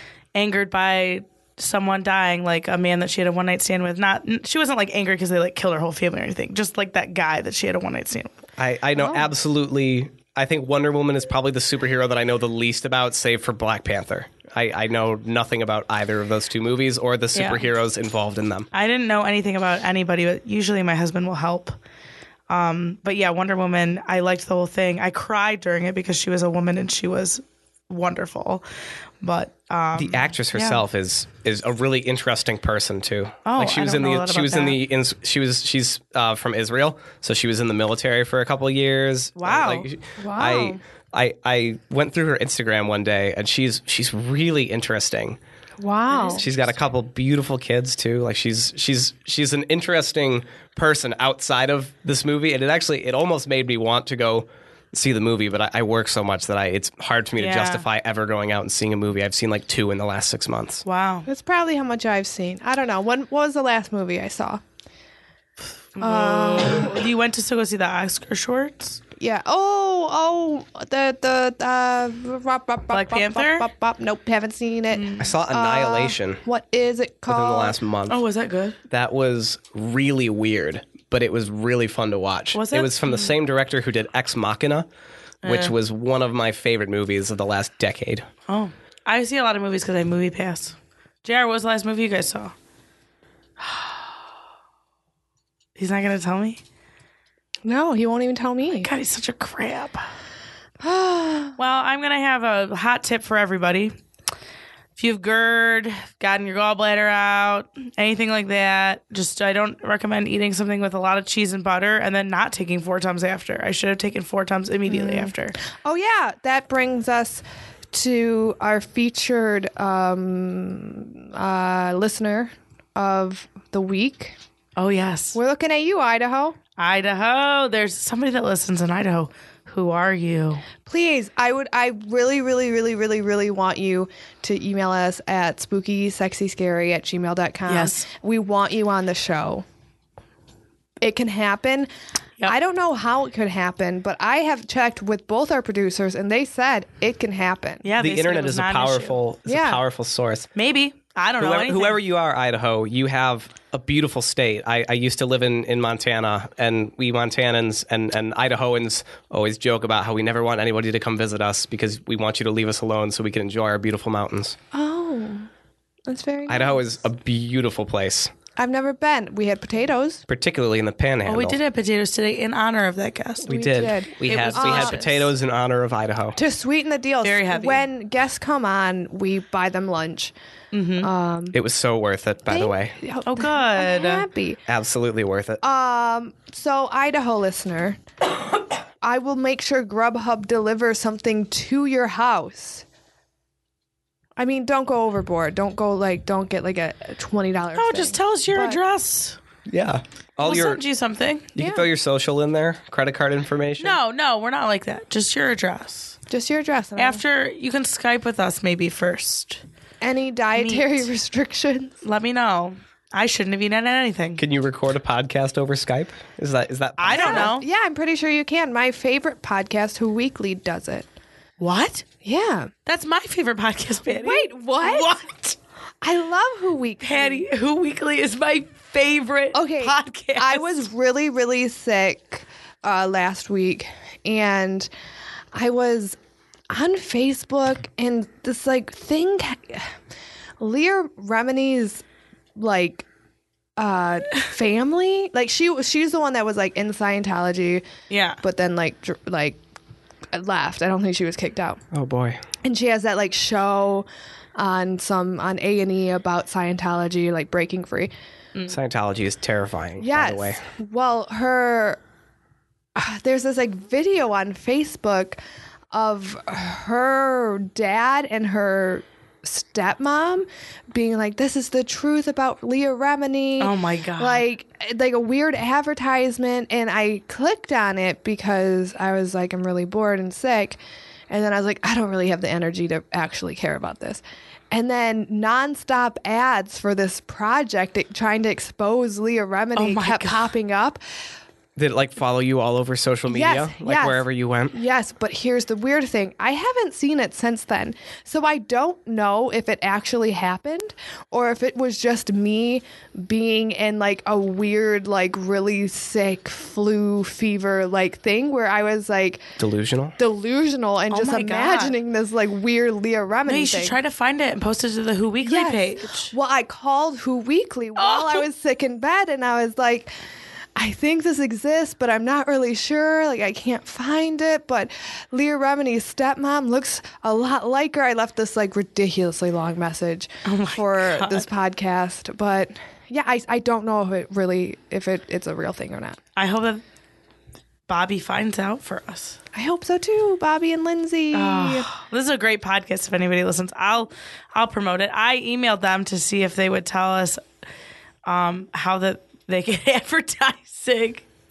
angered by someone dying, like a man that she had a one night stand with. Not n- she wasn't like angry because they like killed her whole family or anything. Just like that guy that she had a one night stand. with. I, I know absolutely. I think Wonder Woman is probably the superhero that I know the least about, save for Black Panther. I, I know nothing about either of those two movies or the Yeah. superheroes involved in them. I didn't know anything about anybody, but usually my husband will help. Um, but yeah, Wonder Woman, I liked the whole thing. I cried during it because she was a woman and she was wonderful. But um, The actress herself is is a really interesting person too. Oh, like she I was don't in know a the lot she about was in the in, she was she's uh, from Israel, so she was in the military for a couple of years. And, Wow. like, Wow. I I I went through her Instagram one day, and she's she's really interesting. Wow. She's got a couple beautiful kids too. Like she's she's she's an interesting person outside of this movie, and it actually it almost made me want to go see the movie. But I, I work so much that I it's hard for me to Yeah. justify ever going out and seeing a movie. I've seen like two in the last six months. wow, That's probably how much I've seen. I don't know. When what was the last movie I saw? you went to still go see the Oscar shorts. Yeah. Oh, oh, the the uh, bop, bop, bop, Black bop, Panther? Mm. Bop, bop, bop. Nope, haven't seen it. I saw Annihilation What is it called? within the last month. Uh, Oh, was that good? That was really weird, but it was really fun to watch. Was It it? Hmm. Uh. was from the same director who did Ex Machina, which was one of my favorite movies of the last decade. Oh, I see a lot of movies because I have movie pass. JR, what was the last movie you guys saw? he's not gonna tell me. No, he won't even tell me. God, he's such a crab. well, I'm gonna have a hot tip for everybody. if you've GERD, gotten your gallbladder out, anything like that, just I don't recommend eating something with a lot of cheese and butter and then not taking four Tums after. I should have taken four Tums immediately after. Oh yeah, that brings us to our featured um, uh, listener of the week. Oh, yes. We're looking at you, Idaho. Idaho. There's somebody that listens in Idaho. Who are you? Please, I would I really, really, really, really, really want you to email us at spookysexyscary at gmail.com. Yes. We want you on the show. It can happen. Yep. I don't know how it could happen, but I have checked with both our producers and they said it can happen. Yeah, they the said it internet was is a not an issue. powerful, is Yeah. a powerful source. Maybe I don't know. Whoever, anything. whoever you are, Idaho, you have a beautiful state. I, I used to live in, in Montana, and we Montanans and, and Idahoans always joke about how we never want anybody to come visit us because we want you to leave us alone so we can enjoy our beautiful mountains. Oh. That's very nice. Idaho is a beautiful place, I've never been. We had potatoes. particularly in the Panhandle. Oh, we did have potatoes today in honor of that guest. We, We did. did. We It had was we had delicious. potatoes in honor of Idaho. To sweeten the deal, Very heavy. when guests come on, we buy them lunch. It was so worth it, by the way. Oh, I'm good. happy. Absolutely worth it. Uh, Um, so Idaho listener, I will make sure Grubhub delivers something to your house. I mean, don't go overboard. Don't go like, don't get like a twenty dollars. oh, just tell us your But- address. yeah. All We'll your send you something. you yeah. can throw your social in there, credit card information. No, no, we're not like that. Just your address. just your address. and After you can Skype with us maybe first. any dietary meat. restrictions. Let me know. I shouldn't have eaten anything. Can you record a podcast over Skype? Is that is that I don't know. Yeah, I'm pretty sure you can. My favorite podcast, Who Weekly, does it. What? Yeah, That's my favorite podcast, Patty. Wait, what? What? I love Who Weekly. Patty, Who Weekly is my favorite okay podcast. i was really really sick uh, last week and i was on facebook and this like thing lear remini's like uh family like she she's the one that was like in scientology Yeah. but then like dr- like left i don't think she was kicked out Oh boy. and she has that like show on some on a&e about scientology like breaking free Mm. Scientology is terrifying. Yes. By the way, Well, her ah, there's this like video on Facebook of her dad and her stepmom being like, "This is the truth about Leah Remini." Oh my God. Like like a weird advertisement, and I clicked on it because I was like, I'm really bored and sick, and then I was like, I don't really have the energy to actually care about this. And then nonstop ads for this project it, trying to expose Leah Oh Remini my kept God. popping up. did it like follow you all over social media, Yes, like yes. wherever you went? Yes, but here's the weird thing. I haven't seen it since then. So I don't know if it actually happened or if it was just me being in like a weird, like really sick flu fever like thing where I was like Delusional. delusional and just Oh my God. imagining this like weird Leah Remini No, you thing. should try to find it and post it to the Who Weekly Yes. page. Well, I called Who Weekly while Oh. I was sick in bed, and I was like, I think this exists, but I'm not really sure. Like, I can't find it. But Leah Remini's stepmom looks a lot like her. I left this like ridiculously long message Oh for this podcast, but yeah, I, I don't know if it really if it, it's a real thing or not. I hope that Bobby finds out for us. I hope so too, Bobby and Lindsay. This is a great podcast. If anybody listens, I'll I'll promote it. I emailed them to see if they would tell us um, how that they get advertising,